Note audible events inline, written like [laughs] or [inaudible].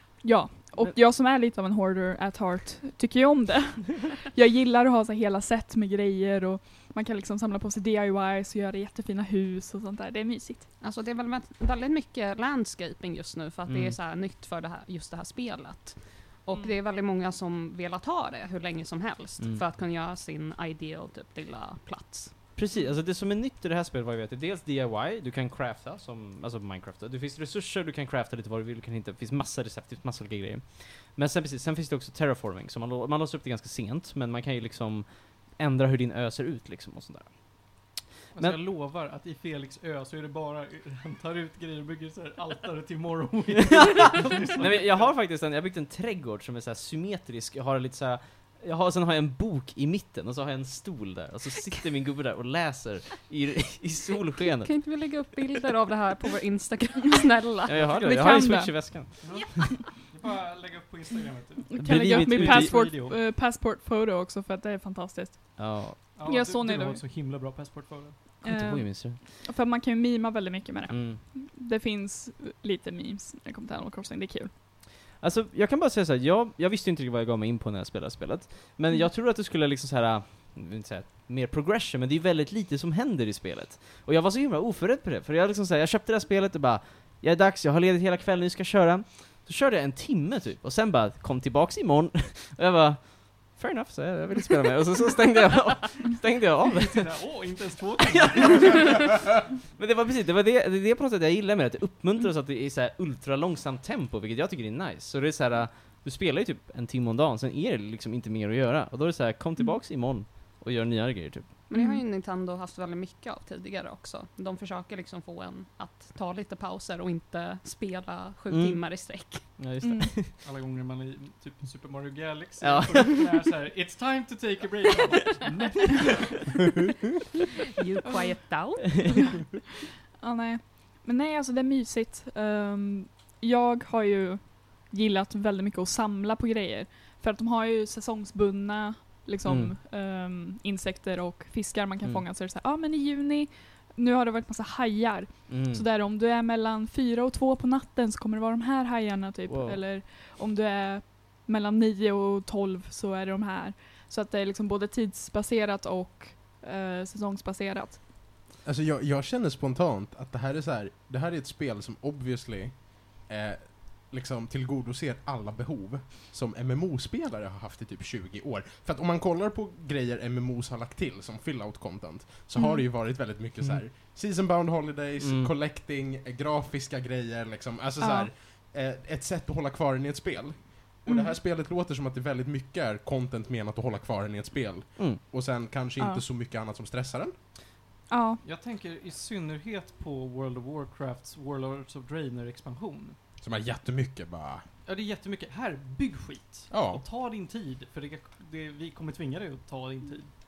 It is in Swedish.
ja. Och Men- jag som är lite av en hoarder at heart tycker ju om [laughs] det. jag gillar att ha så här hela set med grejer och man kan liksom samla på sig DIYs och göra jättefina hus och sånt där. Det är mysigt. Alltså det är väl vä- väldigt mycket landscaping just nu för att det är Mm. så här nytt för det här, just det här spelet. Och Mm. det är väldigt många som velat ha det hur länge som helst Mm. för att kunna göra sin ideal typ lilla plats. Precis, alltså det som är nytt i det här spelet vad jag vet är dels DIY, du kan crafta som, alltså Minecraft, då. det finns resurser, du kan crafta lite vad du vill, du kan hitta, det finns massa recept, det finns massa olika grejer. Men sen precis, sen finns det också terraforming, så man, lå- man låser upp det ganska sent, men man kan ju liksom ändra hur din ö ser ut liksom och sådär. Alltså Men- jag lovar att i Felix ö så är det bara, han tar ut grejer och bygger så här altare [laughs] till Morrowind. Nej, men jag har faktiskt en, jag har byggt en trädgård som är såhär symmetrisk, jag har lite såhär jag har, sen har jag en bok i mitten och så har jag en stol där och så sitter min gubbe där och läser i, i solskenet. Kan inte vi lägga upp bilder av det här på vår Instagram, [laughs] snälla? Ja, jag har det, Vi jag har en kan det. switch i väskan. Det är bara att lägga upp på Instagram. vet du. Jag kan Bredvid lägga upp mitt- min bredvid- passport, video. eh, passportfoto också för att det är fantastiskt. Ja, Ja, Jag du- såg när Du det har var- så himla bra passport [laughs] för det. jag kommer inte ihåg hur Eh, min ser för man kan ju mima väldigt mycket med det. mm. Det finns lite memes när det kommer till Animal Crossing, det är kul. Alltså, jag kan bara säga så här, jag, jag visste inte riktigt vad jag gav mig in på när jag spelade spelet. Men Mm. jag tror att det skulle liksom så här, äh, jag vill inte säga, mer progression, men det är väldigt lite som händer i spelet. Och jag var så himla oförberedd på det, för jag liksom så här, jag köpte det här spelet och bara, jag är dags, jag har ledigt hela kvällen, nu ska jag köra. Så körde jag en timme typ, och sen bara, kom tillbaks imorgon. [laughs] och jag bara, fair enough, så jag, jag vill inte spela mer. Och så, så stängde jag av, stängde jag av det. Det där, Åh, inte ens två timmar. Men det var precis, det var det, det, är det på något sätt jag gillar med det, att det uppmuntrar oss att det är så här ultralångsamt tempo, vilket jag tycker är nice. Så det är så här, du spelar ju typ en timme om dagen, sen är det liksom inte mer att göra. Och då är det så här, kom tillbaks Mm. imorgon och gör nyare grejer typ. Men det har ju Nintendo haft väldigt mycket av tidigare också. De försöker liksom få en att ta lite pauser och inte spela sju Mm. timmar i sträck. Ja, just det. Mm. Alla gånger man är i typ Super Mario Galaxy Ja. får upp den här så här, It's time to take a break. [laughs] Man bara, "Nej." [laughs] You quiet down. Ja, nej. Men nej, alltså det är mysigt. Ehm, jag har ju gillat väldigt mycket att samla på grejer. För att de har ju säsongsbundna liksom, ehm, insekter och fiskar man kan Mm. fånga. Så är det så här, ja ah, men i juni, nu har det varit massa hajar. Mm. Så där om du är mellan fyra och två på natten så kommer det vara de här hajarna typ. Wow. Eller om du är mellan nio och tolv så är det de här. Så att det är liksom både tidsbaserat och eh, säsongsbaserat. Alltså jag, jag känner spontant att det här är så här, det här är ett spel som obviously eh, liksom tillgodoser alla behov som MMO-spelare har haft i typ 20 år. För att om man kollar på grejer MMOs har lagt till som fill-out content så Mm. har det ju varit väldigt mycket så här Mm. season-bound holidays, Mm. collecting, eh, grafiska grejer liksom. Alltså Ja. så här, eh, ett sätt att hålla kvar den i ett spel. Och det här Mm. spelet låter som att det väldigt mycket är content menat att hålla kvar den i ett spel. Mm. Och sen kanske Ja. inte så mycket annat som stressar den. Ja, Jag tänker i synnerhet på World of Warcrafts Warlords of Draenor expansion. Som har jättemycket bara Ja, det är jättemycket. Här, bygg skit. Ja. Och ta din tid, för det, det, vi kommer tvinga dig att ta din tid.